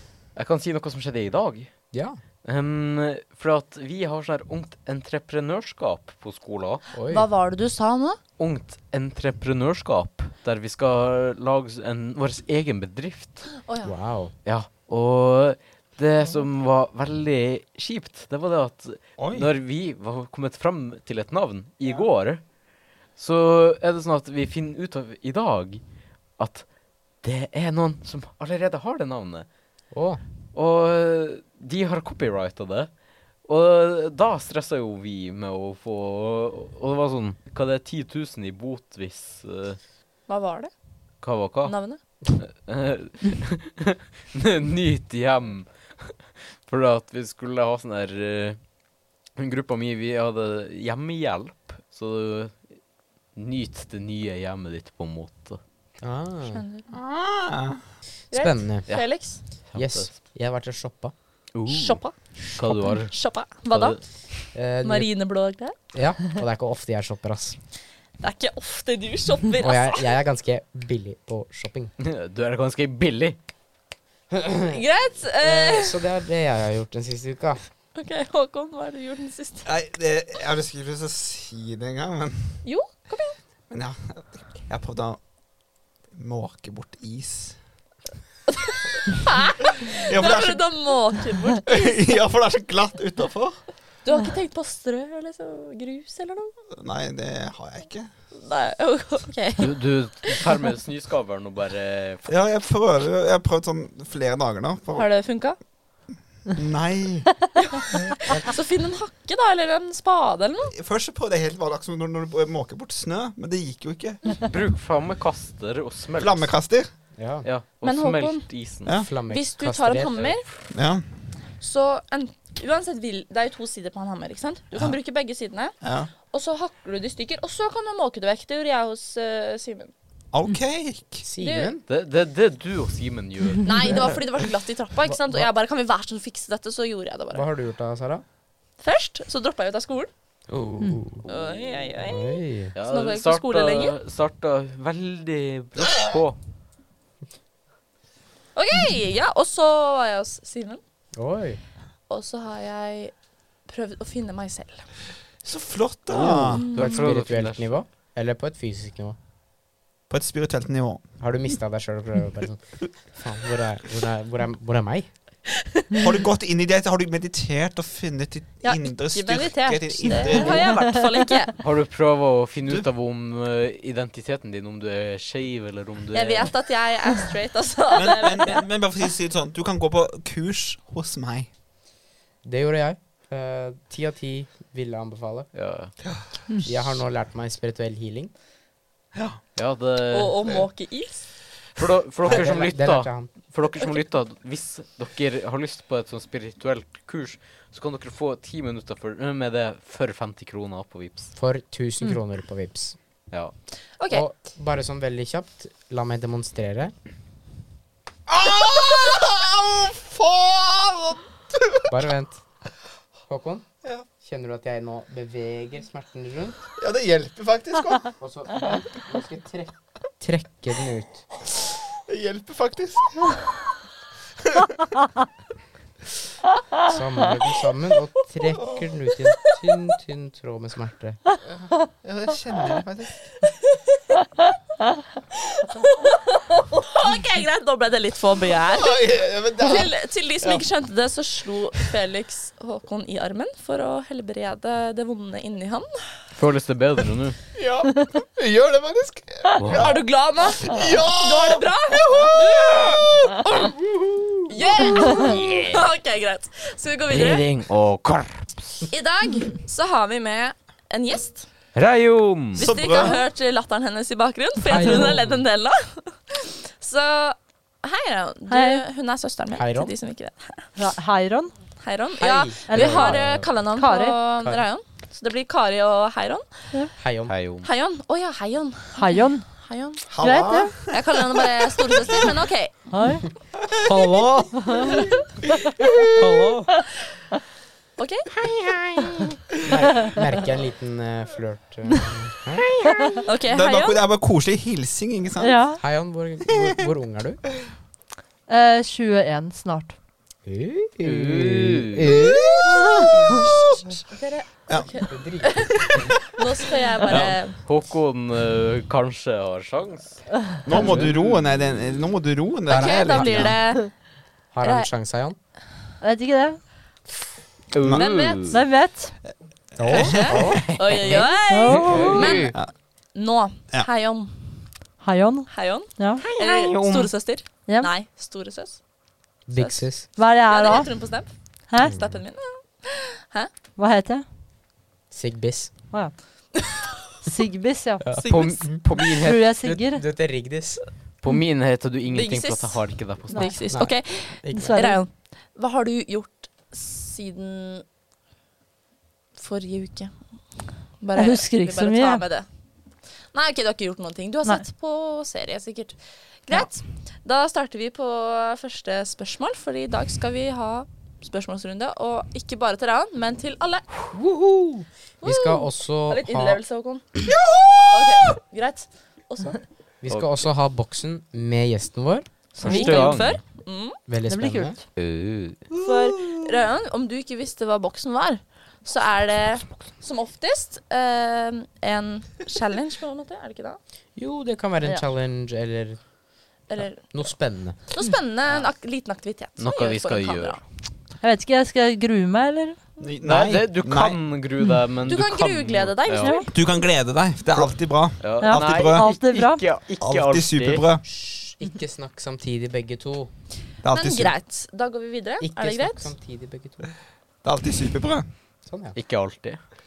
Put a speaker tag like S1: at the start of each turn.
S1: Jeg kan si noe som skjedde i dag.
S2: Ja.
S1: Um, for at vi har sånn her ungt entreprenørskap på skolen.
S2: Oi.
S3: Hva var det du sa nå?
S1: Ungt entreprenørskap, der vi skal lage en, vår egen bedrift.
S3: Å ja.
S2: Wow.
S1: Ja. Og det som var veldig kjipt, det var det at
S4: Oi.
S1: Når vi var kommet fram til et navn i går, så er det sånn at vi finner ut av i dag at det er noen som allerede har det navnet.
S2: Å,
S1: Og eh, de har copyrighta det. Og eh, da stressa jo vi med å få Og det var sånn Hva det er 10 000 i bot hvis eh,
S3: Hva var det?
S1: Hva var hva?
S3: Navnet?
S1: Eh, Nyt hjem. For at vi skulle ha sånn her eh, Gruppa mi, vi hadde hjemmehjelp. Så nyt det nye hjemmet ditt, på en måte.
S2: ah.
S3: Skjønner.
S4: Ah.
S3: Greit.
S2: Spennende.
S1: Ja.
S3: Felix?
S2: Yes. Jeg har vært og shoppa.
S1: Uh,
S3: Shoppa.
S1: Hva du har?
S3: Shoppa. Hva da?
S1: det-
S2: Eh, du-
S3: Marineblå klær?
S2: Ja, og det er ikke ofte jeg shopper, ass.
S3: Det er ikke ofte du shopper,
S2: Og jeg,
S3: altså.
S2: jeg er ganske billig på shopping.
S1: Du er ganske billig.
S3: Greit. Eh,
S2: Eh, så det er det jeg har gjort den siste uka.
S3: OK, Håkon, hva har du gjort den siste?
S4: Nei, det, jeg hadde ikke lyst til å si det engang, men,
S3: Jo,
S4: men ja. Jeg prøvde å måke bort is. Hæ? Ja,
S3: da
S4: for det er
S3: har
S4: så,
S3: du da måker bort.
S4: ja, for det er så glatt utafor.
S3: Du har ikke tenkt på strø eller så, grus eller noe?
S4: Nei, det har jeg ikke.
S3: Nei, OK.
S1: Du, du tar med snøskaveren og bare
S4: Ja, jeg prøver Jeg har prøvd sånn flere dager nå. På.
S3: Har det funka?
S4: Nei.
S3: Så finn en hakke, da, eller en spade eller noe.
S4: Først så prøvde jeg helt vanlig, akkurat som når, når du måker bort snø, men det gikk jo ikke.
S1: Bruk flammekaster og smelt.
S4: Flammekaster.
S2: Ja.
S1: Ja, og
S3: Men Håkon-
S1: smelt isen.
S4: Ja.
S3: Hvis du tar en hammer
S4: Ja.
S3: Så en, uansett vil, Det er jo to sider på en hammer. ikke sant? Du kan
S4: Ja.
S3: bruke begge sidene,
S4: ja.
S3: og så hakker du det i stykker. Og så kan du måke det vekk. Det gjorde jeg hos eh, Simen.
S4: OK.
S2: Eh, Simen?
S1: Det, det, det du og Simen gjør.
S3: Nei, det var fordi det var så glatt i trappa. ikke sant? Og jeg bare Kan vi være sånn fikse dette? Så gjorde jeg det
S2: Hva
S3: bare.
S2: har du gjort da, Sara?
S3: Først så droppa jeg ut av skolen.
S1: Oh.
S3: Oi, oi, oi.
S2: Oi.
S1: Ja,
S3: Så nå går jeg ikke på skole lenger?
S1: Starta veldig brått på.
S3: OK! Ja, og så var jeg hos Simen.
S2: Oi.
S3: Og så har jeg prøvd å finne meg selv.
S4: Så flott, da.
S2: På et spirituelt nivå? Eller på et fysisk nivå?
S4: På et spirituelt nivå.
S2: Har du mista deg sjøl og prøver bare sånn Faen, hvor er, hvor, er, hvor, er, hvor er meg?
S4: Har du gått inn i det? Har du meditert og funnet ditt
S3: Jeg har
S4: indre
S3: ikke
S4: styrke?
S3: meditert.
S4: Ditt
S3: Det
S4: indre
S3: har jeg i hvert fall ikke.
S1: Har du prøvd å finne
S4: Du-
S1: ut av om eh, identiteten din, om du er skeiv eller om du
S3: Jeg
S1: er
S3: vet at jeg er straight, altså.
S4: men, men, men, men bare for å si det sånn, du kan gå på kurs hos meg.
S2: Det gjorde jeg. Eh, Ti av ti ville anbefale.
S1: Ja,
S2: Jeg har nå lært meg spirituell healing.
S1: ja det
S3: Og å måke is.
S1: For, da, for dere
S2: Det
S1: som
S2: lær- det lærte
S1: lytter,
S2: jeg han.
S1: for dere som lytter, hvis dere har lyst på et sånn spirituelt kurs, så kan dere få ti minutter for, med det for 50 kroner på Vipps.
S2: For 1000 kroner på Vipps.
S1: Ja.
S3: OK.
S2: Og bare sånn veldig kjapt, la meg demonstrere.
S4: Au, faen!
S2: Bare vent. Håkon,
S4: Ja.
S2: kjenner du at jeg nå beveger smerten rundt?
S4: Ja, det hjelper faktisk òg.
S2: Og så vent, nå skal jeg trekke, trekke den ut.
S4: Det hjelper faktisk.
S2: Samle den sammen og trekker den ut i en tynn, tynn tråd med smerte.
S4: Ja, det kjenner jeg faktisk.
S3: Ok, greit, nå ble det litt for mye her.
S4: Oi, ja, men det er-
S3: Til, til de som ikke skjønte det, så slo Felix Håkon i armen for å helbrede det vonde inni han.
S1: Føles det bedre nå?
S4: Ja, det gjør det faktisk.
S3: Er du glad nå?
S4: Ja!
S3: Nå er det bra? Yeah! Ok, greit. Skal vi gå videre?
S1: Reading og korps.
S3: I dag så har vi med en gjest.
S1: Reion!
S3: Hvis
S4: Så
S3: dere ikke
S4: bra.
S3: har hørt latteren hennes i bakgrunnen, for jeg tror hun har ledd en del nå. Så hei, Ron. Du,
S5: Hei.
S3: hun er søsteren min.
S2: Hei, Ron.
S3: Til de som ikke vet.
S5: Ja, Heiron.
S3: Hei, Ron.
S2: Hei.
S3: Ja, vi
S5: Eller-
S3: har eh, kallenavn på
S5: Kari.
S2: Kari.
S3: Rayon. Så det blir Kari og Heiron.
S2: Hei om.
S1: Hei, Jon.
S3: Heion. Å ja, Heion.
S5: Heion.
S3: Heion.
S5: Greit, det.
S3: Jeg kaller henne bare storesøster, men OK.
S5: Hei.
S2: Hallo! Hallo!
S3: OK?
S2: Mer merker en liten eh, flørt. eh. Hæ?
S3: Ok,
S4: Det er, bare,
S3: Heian.
S4: det er bare koselig hilsing, ikke sant?
S5: Ja.
S2: Hei, Jan. Hvor, hvor, hvor ung er du?
S5: Eh, 21 snart.
S2: Eh, Uh.
S3: Dere,
S4: Ja.
S2: eh.
S3: nå skal jeg bare
S1: Håkon eh, kanskje har sjans.
S4: Nå må du roe ned den. Nå må du roe ned
S3: OK, da blir det
S2: Har han sjanse, Jan?
S5: Jeg vet ikke det.
S3: Hvem vet?
S1: Uh.
S5: Hvem vet?
S3: Oi, oi, oi.
S5: Oh.
S3: Men
S4: Ja.
S3: nå
S4: Ja.
S3: Heion.
S5: Hayon.
S3: Heion?
S5: Ja.
S3: Eller storesøster?
S5: Ja.
S3: Nei, storesøs.
S2: Big sis.
S5: Hva er det
S3: Ja,
S5: jeg er
S3: det
S5: da?
S3: heter hun på Snap.
S5: Hæ?
S3: Snappen min.
S5: Hva heter jeg?
S2: Sig Biss.
S5: Å ja. Sigbis, ja.
S1: På, på, min het,
S5: Tror jeg
S2: Du,
S5: Sigger.
S2: du heter Rigdis.
S1: på min heter du ingenting, for at
S3: Digsis.
S1: jeg har ikke deg på
S5: Nei.
S1: snakk.
S3: Big sis.
S2: Nei.
S3: OK,
S2: Ikke.
S5: Dessverre.
S3: Rayan. Hva har du gjort siden forrige uke? Bare,
S5: Jeg husker ikke
S3: vi
S5: så
S3: bare
S5: mye.
S3: tar med det. Nei, ok, du har ikke gjort noen ting. Du har
S5: Nei.
S3: sett på serie, sikkert. Greit. Da starter vi på første spørsmål, for i dag skal vi ha spørsmålsrunde. Og ikke bare til Rayan, men til alle.
S2: Woohoo! Vi skal
S3: Woo!
S2: også
S3: Ha litt
S2: ha
S3: innlevelse, Håkon. Ok, greit. Og så
S2: Vi skal også ha boksen med gjesten vår.
S3: som
S1: Første
S3: vi ikke har gjort
S1: gang.
S3: før. Mm.
S2: Veldig
S5: Det blir
S2: spennende.
S5: kult.
S1: Uh.
S3: For Røyan, om du ikke visste hva boksen var, så er det som oftest eh, en challenge, på en måte. Er det ikke det?
S2: Jo, det kan være en
S5: Ja.
S2: challenge eller
S3: Eller
S2: noe spennende.
S3: noe spennende, en ak liten aktivitet. som
S1: Noe
S3: gjøres
S1: vi skal
S3: foran
S1: gjøre.
S3: kamera.
S5: Jeg vet ikke, jeg skal jeg grue meg, eller?
S4: Nei,
S1: Nei, det, du kan grue deg, men
S3: Du
S1: du,
S3: kan gruglede deg, hvis
S1: Ja.
S3: du
S4: Du kan glede deg. Det er alltid bra.
S1: Ja.
S5: Ja.
S4: Alltid brød.
S5: Alt er bra.
S1: Ikke, ikke
S4: Alltid superbrød.
S2: Hysj, ikke snakk samtidig, begge to.
S4: Det er
S3: Men
S4: alltid, su
S3: greit, da går vi videre.
S2: Ikke
S3: er det
S2: snakk
S3: greit?
S2: samtidig, begge to.
S4: det er alltid superbrød.
S2: Sånn, ja.
S1: Ikke alltid.